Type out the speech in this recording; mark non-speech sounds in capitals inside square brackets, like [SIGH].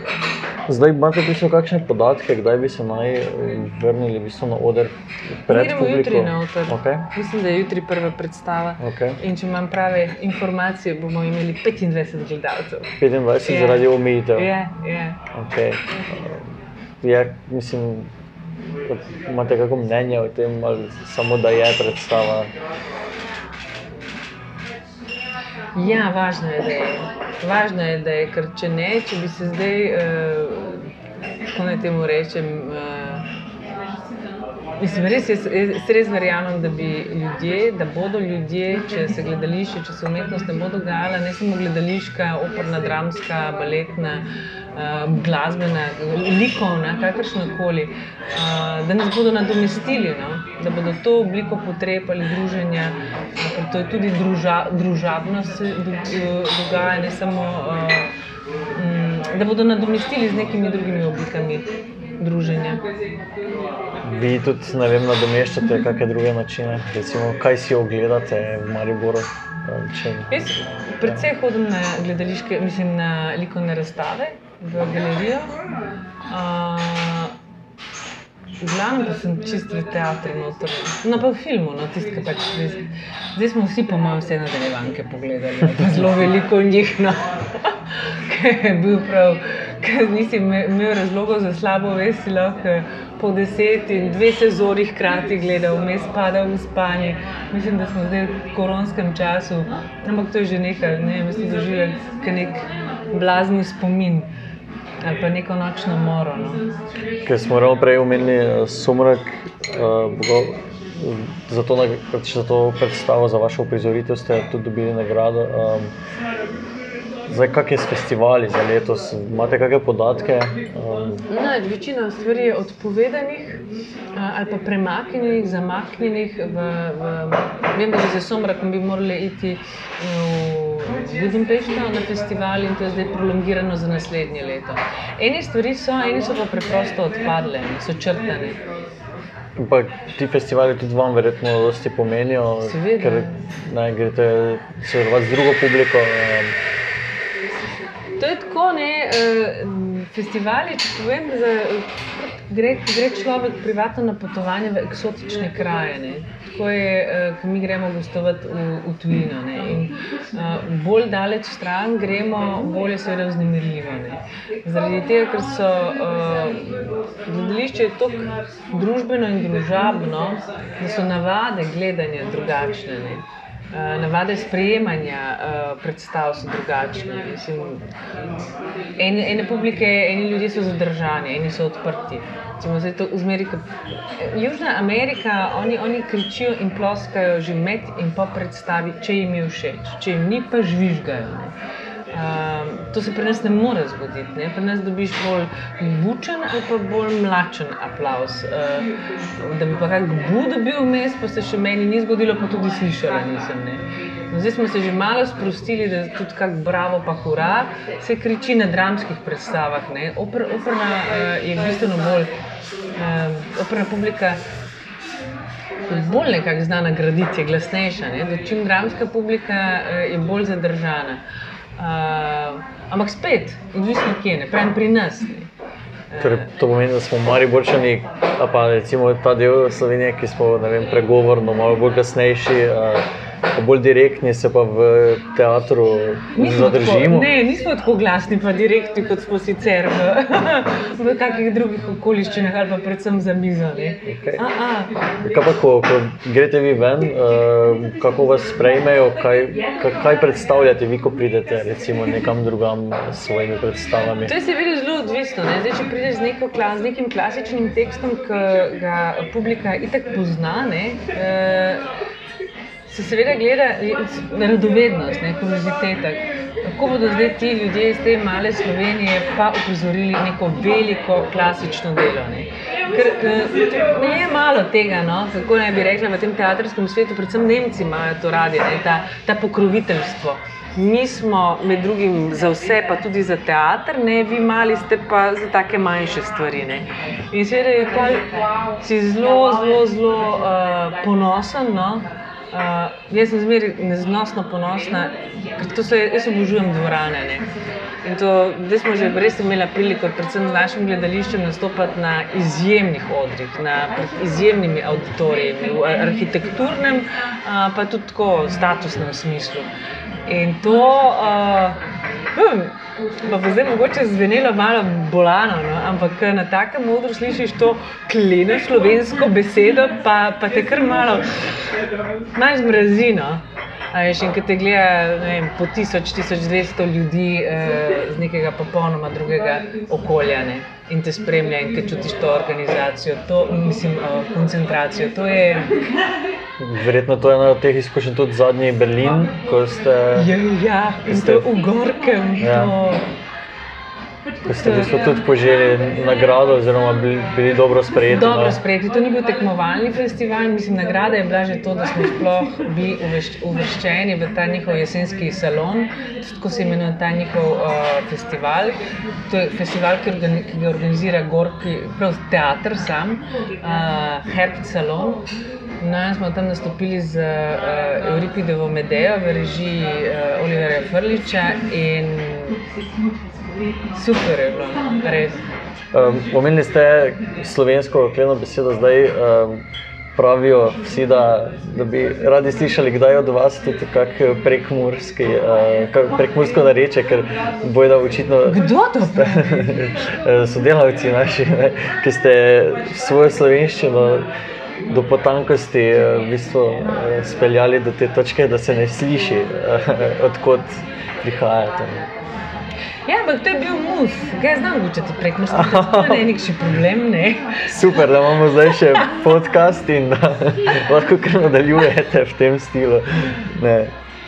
Zdaj imate v bistvu kakšne podatke, kdaj bi se naj eh, vrnili v bistvu na oder pred Gremo publiko? jutri na otor. Okay. Mislim, da je jutri prva predstava. Okay. In če imam prave informacije, bomo imeli 25 gledalcev. 25 Je. zaradi omejitev. Je, je. Okay. Je, mislim, da imate kako mnenje o tem, ali samo da je predstava? Ja, važno je, da je. Važno je, da je, ker če ne, če bi se zdaj, uh, kako naj temu rečem, uh, Mislim, res, jaz, jaz res verjamem, da bi ljudje, da bodo ljudje, če se gledališče, če se umetnost ne bo dogajala, ne samo gledališka, operna, dramska, baletna, uh, glasbena, likovna, kakršna koli, uh, da nas bodo nadomestili, no? da bodo to obliko potreb ali druženja, uh, ker to je tudi druža, družabnost do, uh, dogaja, ne samo, uh, um, da bodo nadomestili z nekimi drugimi oblikami druženja. Vi tudi ne vem, nadomeščate kakšne druge načine, recimo kaj si ogledate v Mariboru? Če... Jaz predvsej hodim na gledališke, mislim na likovne razstave, v galerijo. Uh, v glavnem pa sem čist v teatru, noter. no pa v filmu, no, tisti, ki pač zdaj, zdaj smo vsi, po mojem, vse nadaljevanke pogledali, ali pa zelo veliko njih. No. [LAUGHS] je bil prav, ker nisi imel razlogov za slabo vest, lahko po deset in dve sezoni hkrati gledal, vmes padal v spanje. Mislim, da smo zdaj v koronskem času, ampak to je že nekaj, ne, mislim, doživeli nek blazni spomin. Ali pa neko nočno moro. No. Ker smo ravno prej omenili uh, sumrak, uh, zato na, za to predstavo, za vašo uprizoritev ste tudi dobili nagrado. Um, Zdaj, kak je s festivali za letos? Imate kakšne podatke? Um. No, večina stvari je odpovedanih ali pa premaknjenih, zamaknjenih. V, v, vem, da za Somrak bi morali iti v Budimpešto na festival in to je zdaj prolongirano za naslednje leto. Eni stvari so, eni so pa preprosto odpadle, so črtane. Pa ti festivali tudi vam verjetno dosti pomenijo, Seveda. ker ne, greste se z drugo publiko. Um. To je tako, ne, uh, festivali, če povem, da gre, gre človek privatno na potovanje v eksotične kraje. Ne. Tako je, uh, ko mi gremo gostovati v, v tujino. Ne. In uh, bolj daleč stran gremo, bolj je seveda vznemirljivo. Ne. Zaradi tega, ker so uh, gledališče tako družbeno in družabno, da so navade gledanja drugačne. Ne. Eh, navade sprejemanja uh, predstav so drugačne. Mislim, ene, ene publike, eni ljudje so zadržani, eni so odprti. Recimo, zmeri, Južna Amerika, oni, oni kričijo in ploskajo že med in po predstavi, če jim je všeč, če jim ni, pa žvižgajo. Ne. Um, to se pri nas ne more zgoditi. Ne? Pri nas dobiš bolj bučen ali pa bolj mlačen aplaus. Uh, da bi pa kaj budu dobil vmes, pa se še meni ni zgodilo, pa tudi slišala nisem. Ne? No, zdaj smo se že malo sprostili, da tudi kako bravo, pa hura, se kriči na dramskih predstavah. Oper, operna uh, je bistveno bolj, uh, operna publika. Bolj nekako znana graditi, je glasnejša. Čim dramska publika je bolj zadržana. Uh, ampak spet, odvisno kje, ne pravim pri nas. Torej, to pomeni, da smo mali borčani, pa recimo ta del Slovenije, ki smo vem, pregovorno, malo bolj kasnejši. Uh, bolj direktni, se pa v teatru zadržimo. Tako, ne, nismo tako glasni, pa direktni, kot smo sicer v, [LAUGHS] v kakih drugih okoliščinah, ali pa predvsem za mizo. Okay. Kaj pa, ko, ko greste vi ven, uh, kako vas sprejmejo, kaj, kaj predstavljate vi, ko pridete recimo, nekam drugam s svojimi predstavami? To je seveda zelo odvisno. Zdaj, če prideš z, neko, z nekim klasičnim tekstom, ki ga publika itak pozna. Ne, uh, se seveda gleda radovednost, ne kurioziteta. Kako bodo zdaj ti ljudje iz te male Slovenije pa uprizorili neko veliko klasično delo? Ne? Ker ne je malo tega, no? kako naj bi rekla v tem teatrskem svetu, predvsem Nemci imajo to radi, ta, ta pokroviteljstvo. Mi smo med drugim za vse, pa tudi za teater, ne vi mali ste pa za take manjše stvari. Ne? In seveda je ta si zelo, zelo, zelo uh, ponosen. No? Uh, jaz sem zmeraj neznosno ponosna, ker se, jaz obožujem dvorane. Ne. In to, zdaj smo že res imeli priliko, predvsem z našim gledališčem, nastopati na izjemnih odrih, na izjemnimi auditoriji, v arhitekturnem, uh, pa tudi tako statusnem smislu. In to. Uh, hm, Pa bo zdaj mogoče zvenelo malo bolano, no? ampak na takem modru slišiš to kleno slovensko besedo, pa, pa te kar malo, malo zmrazino. Veš, in ki te gleda vem, po 1000-1200 ljudi eh, z nekega popolnoma drugega okolja ne? in te spremlja, in ki čutiš to organizacijo, to mislim, eh, koncentracijo. To je... Verjetno to je ena od teh izkušenj, tudi zadnji Berlin, ko ste. Ja, ja in ste... to v Gorkem. Ja. To... Ko ste v bistvu tudi poželi nagrado, oziroma bili, bili dobro sprejeti. Dobro no? sprejeti. To ni bil tekmovalni festival, mislim, nagrada je bila že to, da smo sploh bili uvrščeni v ta njihov jesenski salon, tako se imenuje ta njihov uh, festival. To je festival, ki, organi ki ga organizira Gorki, prav teater sam, uh, Herbst Salon. No, smo tam nastopili z uh, Euripidovo Medejo v režiji uh, Oliverja Frliča in Super je bilo, res. Um, omenili ste slovensko kleno besedo zdaj. Um, pravijo vsi, da, da bi radi slišali, kdaj od vas tudi kak prekmurski, uh, prekmursko nareče, ker bojda očitno. Kdo to? [LAUGHS] Sodelavci naši, ne, ki ste svojo slovenščino do potankosti v bistvu, speljali do te točke, da se ne sliši, odkot prihajate. Ja, ampak to je bil mus, kaj znam učiti prek musa. To je nek še problem, ne? Super, da imamo zdaj še podcast in da [LAUGHS] lahko kar nadaljujete v tem stilu. Ne.